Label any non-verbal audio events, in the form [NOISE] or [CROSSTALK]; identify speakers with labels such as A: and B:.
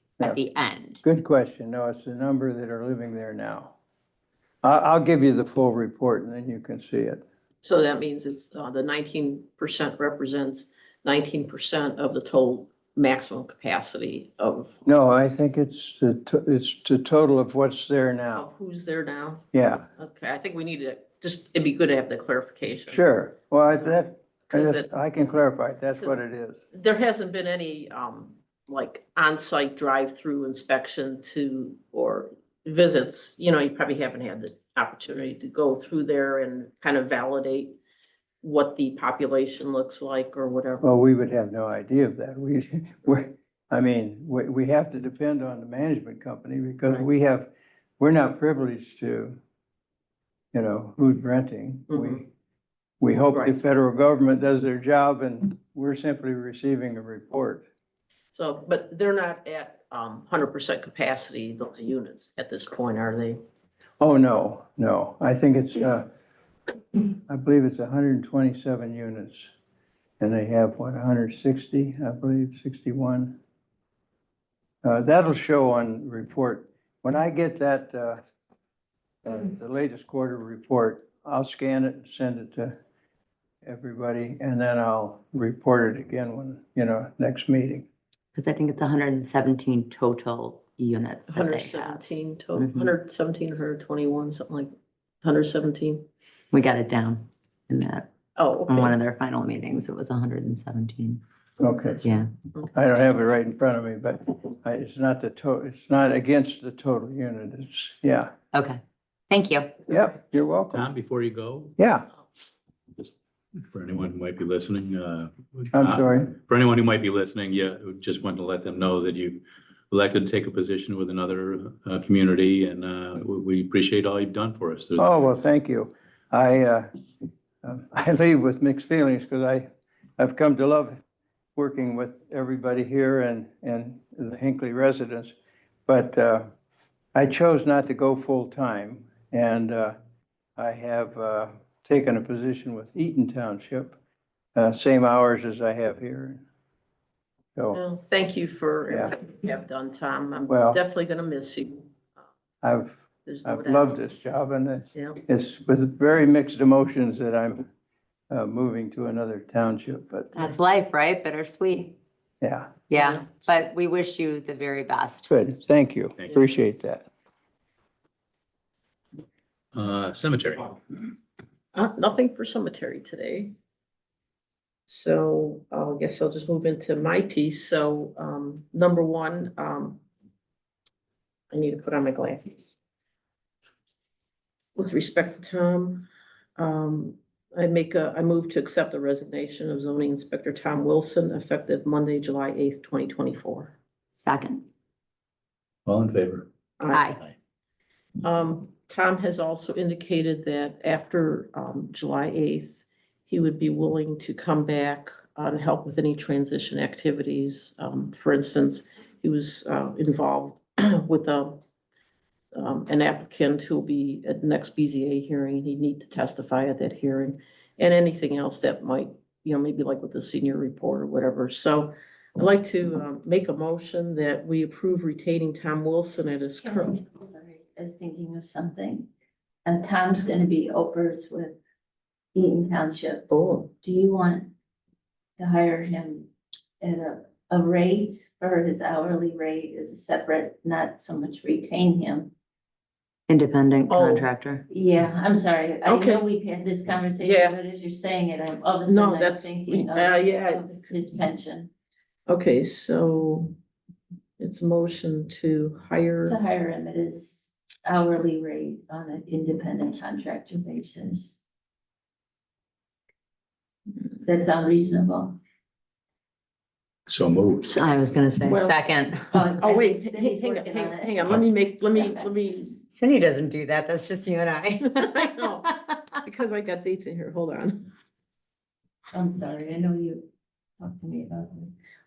A: at the end?
B: Good question. No, it's the number that are living there now. I, I'll give you the full report and then you can see it.
C: So that means it's, uh, the nineteen percent represents nineteen percent of the total maximum capacity of,
B: No, I think it's the, to- it's the total of what's there
C: of
B: now.
C: who's there now.
B: Yeah,
C: Okay, I think we need to, just, it'd be good to have the clarification.
B: sure. Well, I- that, I
C: Because
B: just-
C: it-
B: I can clarify. it. That's what it is.
C: There hasn't been any, um, like on-site drive-through inspection to, or visits. You know, you probably haven't had the opportunity to go through there and kind of validate what the population looks like or whatever.
B: Well, we would have no idea of that. We, [LAUGHS] we're, I mean, we, we have to depend on the management company because
C: Right.
B: we have, we're not privileged to, you know, who's renting. We,
C: Mhm.
B: we hope the
C: Right.
B: federal government does their job and we're simply receiving a report.
C: So, but they're not at, um, hundred percent capacity, those units at this point, are they?
B: Oh, no, no. I think it's, uh, I believe it's hundred and twenty-seven units. And they have, what, hundred and sixty, I believe, sixty-one? Uh, that'll show on report. When I get that, uh, uh, the latest quarter report, I'll scan it and send it to everybody, and then I'll report it again when, you know, next meeting.
A: Because I think it's hundred and seventeen total units that
C: Hundred
A: they have.
C: seventeen total,
B: Mm-hmm.
A: Mhm.
C: hundred seventeen, hundred twenty-one, something like, hundred seventeen?
A: We got it down in that,
C: Oh,
A: on one
C: okay.
A: of their final meetings, it was hundred and seventeen,
B: Okay.
A: yeah.
B: I don't have it right in front of me, but I- it's not the total, it's not against the total unit, it's, yeah.
A: Okay, thank you.
B: Yep, you're welcome.
D: Tom, before you go,
B: Yeah,
D: for anyone who might be listening, uh.
B: I'm
D: uh,
B: sorry.
D: For anyone who might be listening, yeah, just want to let them know that you elected to take a position with another, uh, community and, uh, we, we appreciate all you've done for us.
B: Oh, well, thank you. I, uh, [LAUGHS] um, I leave with mixed feelings because I, I've come to love working with everybody here and, and the Hinckley residents. But uh, I chose not to go full-time and uh, I have uh, taken a position with Eaton Township, uh, same hours as I have here. So
C: Well, thank you for
B: Yeah.
C: everything you have done, Tom. I'm
B: Well-
C: definitely gonna miss you.
B: I've,
C: There's no
B: I've
C: doubt.
B: loved this job and it's
C: Yeah,
B: It's with very mixed emotions that I'm uh, moving to another township, but
A: That's life, right? Bittersweet.
B: yeah,
A: Yeah,
C: Yeah.
A: but we wish you the very best.
B: good. Thank you.
D: Thank you.
B: Appreciate that.
D: Uh, cemetery.
C: uh, nothing for cemetery today. So uh, I guess I'll just move into my piece. So, um, number one, um, I need to put on my glasses. With respect to Tom, um, I make a, I move to accept the resignation of zoning inspector Tom Wilson effective Monday, July eighth, twenty twenty-four.
A: Second.
D: All in favor?
A: Aye.
C: Um, Tom has also indicated that after, um, July eighth, he would be willing to come back uh, and help with any transition activities. Um, for instance, he was, uh, involved [CLEARS THROAT] with a, um, an applicant who'll be at the next BZA hearing. He'd need to testify at that hearing and anything else that might, you know, maybe like with the senior report or whatever. So I'd like to, um, make a motion that we approve retaining Tom Wilson at his
E: Can
C: current.
E: I- sorry, I was thinking of something. And Tom's gonna be opers with Eaton Township.
C: Oh.
E: Do you want to hire him at a, a rate or his hourly rate is a separate, not so much retain him?
A: Independent
C: Oh.
A: contractor.
E: Yeah, I'm sorry. I
C: Okay.
E: know we've had this
C: Yeah.
E: conversation, but as you're saying it, I'm all of a
C: No,
E: sudden I'm
C: that's-
E: thinking of
C: uh, yeah.
E: of his pension,
C: Okay, so it's motion to hire,
E: to hire him at his hourly rate on an independent contractor basis. Does that sound reasonable?
D: So moved.
A: I was gonna say
C: Well-
A: second.
C: oh wait,
E: Cindy's
C: hang hang on,
E: working on
C: hang
E: it.
C: hang on, let me make, let me, let me,
A: Cindy doesn't do that. That's just you and
C: I know.
A: [LAUGHS] I.
C: because I got dates in here, hold on.
E: I'm sorry, I know you talked to me about it.